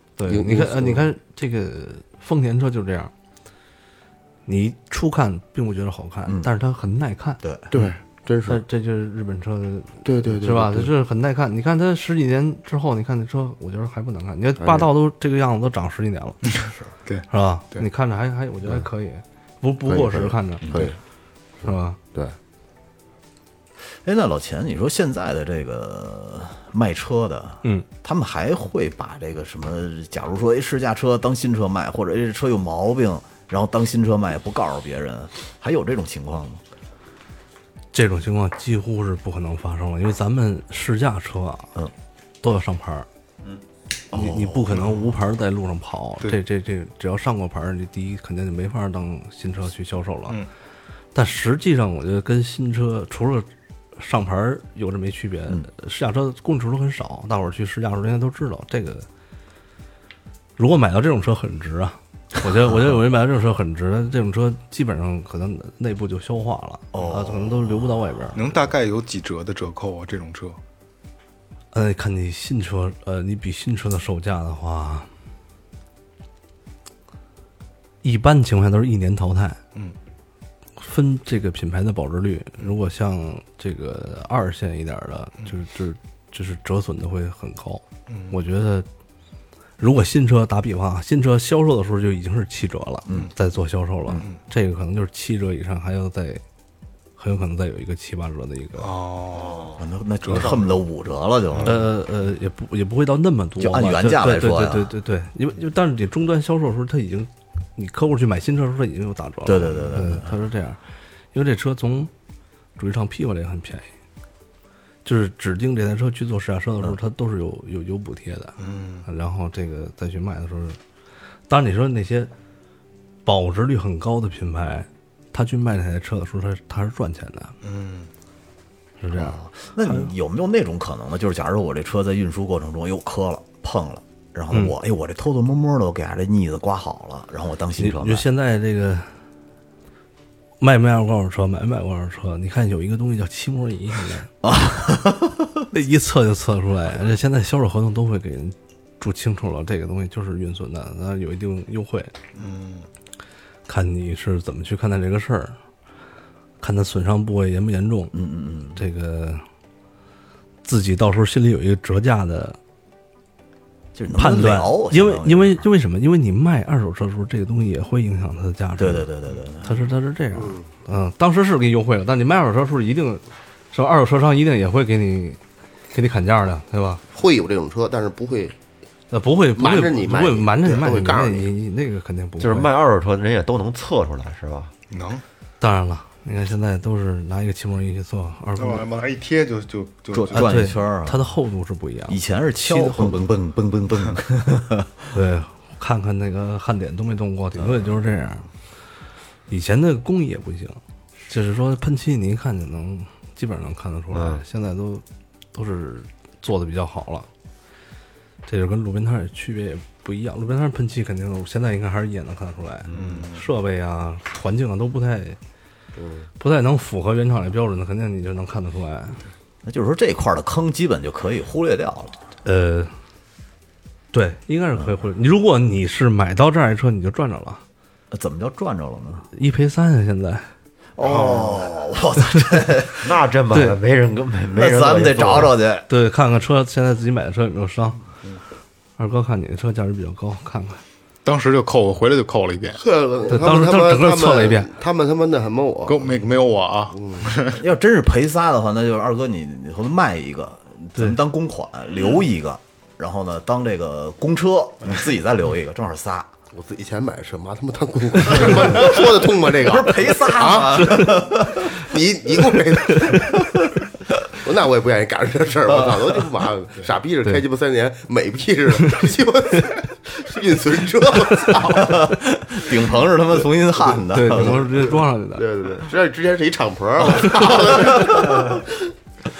对，有你看有呃，你看这个丰田车就是这样，你初看并不觉得好看，但是它很耐看，对，嗯对，真嗯那是，这就是日本车的对对对，是吧？它对就是很耐看。你看它十几年之后，你看那车，我觉得还不难看。你看霸道都这个样子，都长十几 年了，是，对是吧？对你看着还还，我觉得还可以，不不可以过可时以看着，可以，是吧？对，哎，那老钱，你说现在的这个卖车的，嗯，他们还会把这个什么，假如说哎试驾车当新车卖，或者哎这车有毛病，然后当新车卖，也不告诉别人，还有这种情况吗？这种情况几乎是不可能发生了，因为咱们试驾车啊，嗯，都要上牌儿。你你不可能无牌儿在路上跑，这这这，只要上过牌儿，你第一肯定就没法当新车去销售了。嗯，但实际上，我觉得跟新车除了上牌儿有这没区别，试驾车供求都很少，大伙儿去试驾的时候应该都知道这个。如果买到这种车很值啊，我觉得我觉得我觉得买到这种车很值，这种车基本上可能内部就消化了，啊，可能都流不到外边儿。哎能大概有几折的折扣啊？这种车呃，看你新车，呃，你比新车的售价的话，一般情况下都是一年淘汰。嗯，分这个品牌的保值率，如果像这个二线一点儿的，就是就是就是折损的会很高。嗯，我觉得如果新车打比方啊，新车销售的时候就已经是七折了，嗯，在做销售了，这个可能就是七折以上，还要再很有可能再有一个七八折的一个。可能啊那折恨不得五折了就。呃呃，也不也不会到那么多吧，就按原价对来说呀对对对对对，因为因为但是你终端销售的时候，他已经，你客户去买新车的时候，他已经有打折了。对对对对对，他是这样，因为这车从主机厂批过来也很便宜，就是指定这台车去做试驾车的嗯时候，它都是有有有补贴的。嗯，然后这个再去卖的时候，当然你说那些保值率很高的品牌，他去卖这台车的时候，他他是赚钱的。嗯，是这样。那你有没有那种可能呢？就是假如我这车在运输过程中又磕了、碰了，然嗯后我、哎我这偷偷摸摸的，我给它这腻子刮好了，然后我当新车卖你就。现在这个卖不卖二手车，买不买二手车？你看有一个东西叫漆膜仪，现在啊， 那一测就测出来。而且现在销售合同都会给人注清楚了，这个东西就是运损的，那有一定优惠。嗯，看你是怎么去看待这个事儿，看它损伤部位严不严重。嗯嗯嗯，这个自己到时候心里有一个折价的就是能不能判断聊我，因为相当于因为因为什么？因为你卖二手车的时候，这个东西也会影响它的价值。对对对对对对，他是他是这样，嗯，当时是给你优惠了，但你卖二手车的时候一定，是吧二手车商一定也会给你给你砍价的，对吧？会有这种车，但是不会，呃，不会不瞒着会你不卖会瞒着你对卖，不会告诉你你那你那个肯定不会。就是卖，二手车的人也都能测出来，是吧？能，当然了，你看现在都是拿一个漆膜仪去做二再手往往那一贴就就就转转一圈儿啊。它的厚度是不一样的以。前是敲蹦蹦蹦蹦蹦蹦，对，看看那个汉典动没动过，顶多也就是这样。以前的工艺也不行，就是说喷漆你一看就能基本上能看得出来，现在都都是做的比较好了。这就跟路边摊儿也区别也不一样，路边摊喷漆肯定我现在应该还是一眼能看得出来，嗯，设备啊、环境啊都不太，不太能符合原厂的标准的，肯定你就能看得出来。那就是说这块儿的坑基本就可以忽略掉了。呃，对，应该是可以忽略。你如果你是买到这样一车，你就赚着了，呃怎么叫赚着了呢？一赔三啊！现在哦，我操，这那真完了，没人跟没没那人乐意做了。咱们得找找去。对，看看车现在自己买的车有没有伤。嗯二哥，看你的车价值比较高，看看。当时就扣我，回来就扣了一遍，对对当时他们当时整个测了一遍，他们他妈那什么我跟没没有我啊，要真是赔仨的话，那就是二哥你你回头卖一个，咱们当公款留一个，然后呢当这个公车你自己再留一个，正好仨。我自己以前买的车，妈他妈当公 款，说得通吗？这不是个赔仨吗？你你给我赔的， 那我也不愿意赶上这事儿，我操，我他妈傻逼似的，开鸡巴三年，美逼似的， 鸡巴运存车，我操！顶棚是他妈重新焊的， 对，顶多是直接装上去的。对对对，知道之前是一敞篷，我操！